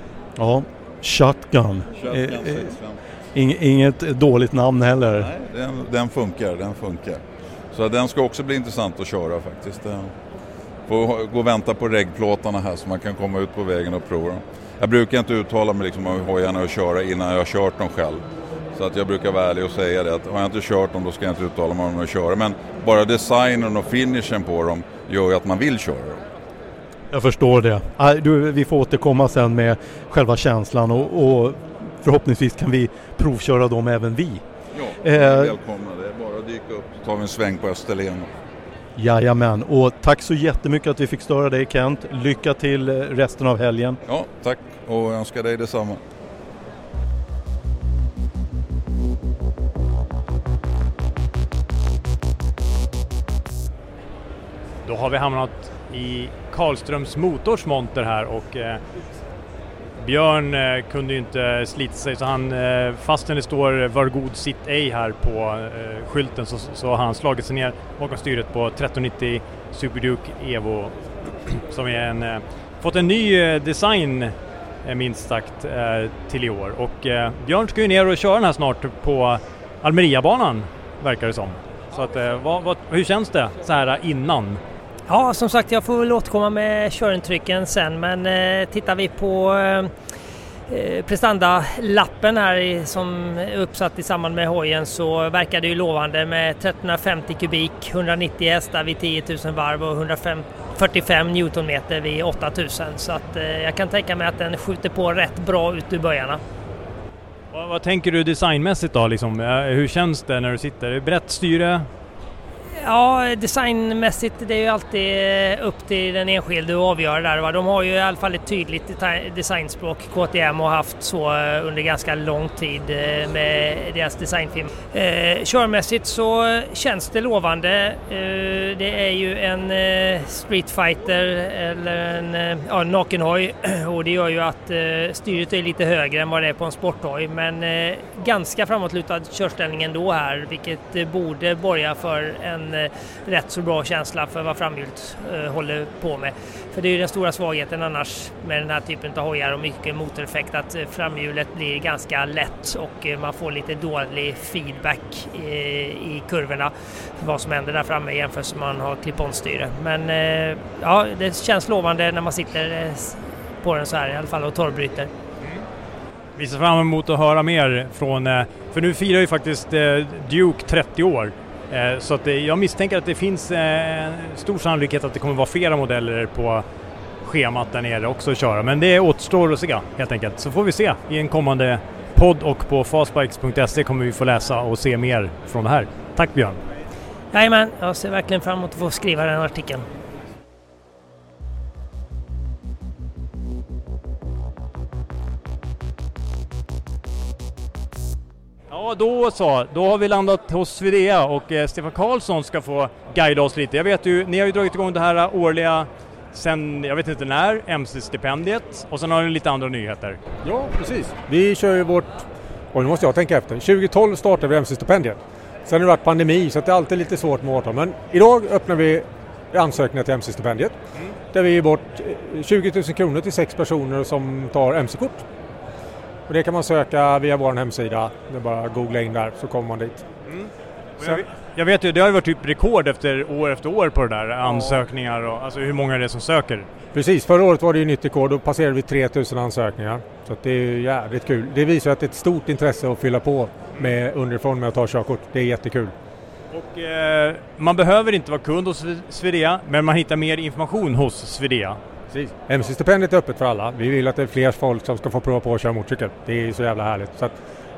Ja, Shotgun. Shotgun eh, eh, inget dåligt namn heller. Nej, den, den, funkar, den funkar. Så den ska också bli intressant att köra faktiskt. Får gå och vänta på reggplåtarna här så man kan komma ut på vägen och prova dem. jag brukar inte uttala mig liksom om hojarna att köra innan jag har kört dem själv. Så att jag brukar vara ärlig och säga det att har jag inte kört dem då ska jag inte uttala mig om att köra. Men bara designen och finishen på dem gör ju att man vill köra dem. Jag förstår det. Du, vi får återkomma sen med själva känslan och, och förhoppningsvis kan vi provköra dem även vi. Ja, Eh, välkomna. Det är bara att dyka upp så tar vi en sväng på Österlen. Jajamän, och tack så jättemycket att vi fick störa dig Kent. Lycka till eh, resten av helgen. Ja, tack och jag önskar dig detsamma. Då har vi hamnat i Karlströms Motors monter här och eh, Björn eh, kunde ju inte slita sig så han, eh, fastän det står Var god sitt ej här på eh, skylten så, så har han slagit sig ner bakom styret på 1390 Super Duke Evo som är en, eh, fått en ny eh, design eh, minst sagt eh, till i år och eh, Björn ska ju ner och köra den här snart på Almeriabanan verkar det som. Så att, eh, vad, vad, hur känns det så här innan? Ja, som sagt, jag får väl återkomma med körintrycken sen, men eh, tittar vi på eh, eh, prestandalappen här i, som är uppsatt i samband med hojen så verkar det ju lovande med 1350 kubik, 190 hästar vid 10 000 varv och 145 newtonmeter vid 8000 så att eh, jag kan tänka mig att den skjuter på rätt bra ut ur böjarna. Vad, vad tänker du designmässigt då? Liksom? Eh, hur känns det när du sitter? Är det brett styre? Ja, designmässigt det är ju alltid eh, upp till den enskilde att avgöra där. Va? De har ju i alla fall ett tydligt designspråk, KTM, och haft så eh, under ganska lång tid eh, med deras designfilm. Eh, körmässigt så känns det lovande. Eh, det är ju en eh, eller en eh, ja, nakenhoj och det gör ju att eh, styret är lite högre än vad det är på en sporthoj men eh, ganska framåtlutad körställning ändå här vilket borde borga för en eh, rätt så bra känsla för vad framhjulet eh, håller på med. För det är ju den stora svagheten annars med den här typen av hojar och mycket motoreffekt att eh, framhjulet blir ganska lätt och eh, man får lite dålig feedback i, i kurvorna för vad som händer där framme jämfört med om man har clip-on-styre. Men eh, ja, det känns lovande när man sitter eh, på den så här i alla fall och torrbryter. Mm. Vi ser fram emot att höra mer från, eh, för nu firar ju faktiskt eh, Duke 30 år. Eh, så att jag misstänker att det finns eh, stor sannolikhet att det kommer vara flera modeller på schemat där nere också att köra. Men det återstår att se helt enkelt. Så får vi se i en kommande podd och på fastbikes.se kommer vi få läsa och se mer från det här. Tack Björn! Jajamän, jag ser verkligen fram emot att få skriva den artikeln. Ja, då så. Då har vi landat hos Svidea och eh, Stefan Karlsson ska få guida oss lite. Jag vet ju, ni har ju dragit igång det här årliga sen, jag vet inte när, MC-stipendiet och sen har ni lite andra nyheter. Ja, precis. Vi kör ju vårt... Oj, nu måste jag tänka efter. 2012 startade vi MC-stipendiet. Sen har det varit pandemi så det är alltid lite svårt med årtal. Men idag öppnar vi ansökningar till MC-stipendiet. Där vi ger bort eh, 20 000 kronor till sex personer som tar MC-kort. Och det kan man söka via vår hemsida. Det är bara att googla in där så kommer man dit. Och Jag, vet- jag vet ju, det har ju varit typ rekord efter år efter år på det där, ansökningar och alltså hur många det är som söker. Precis, förra året var det ju nytt rekord. Då passerade vi 3000 ansökningar. Så det är ju jävligt kul. Det visar att det är ett stort intresse att fylla på med underifrån med att ta körkort. Det är jättekul. Och eh, man behöver inte vara kund hos Svidea, men man hittar mer information hos Svidea. Precis. MC-stipendiet är öppet för alla. Vi vill att det är fler folk som ska få prova på att köra motorcykel. Det är så jävla härligt. Så att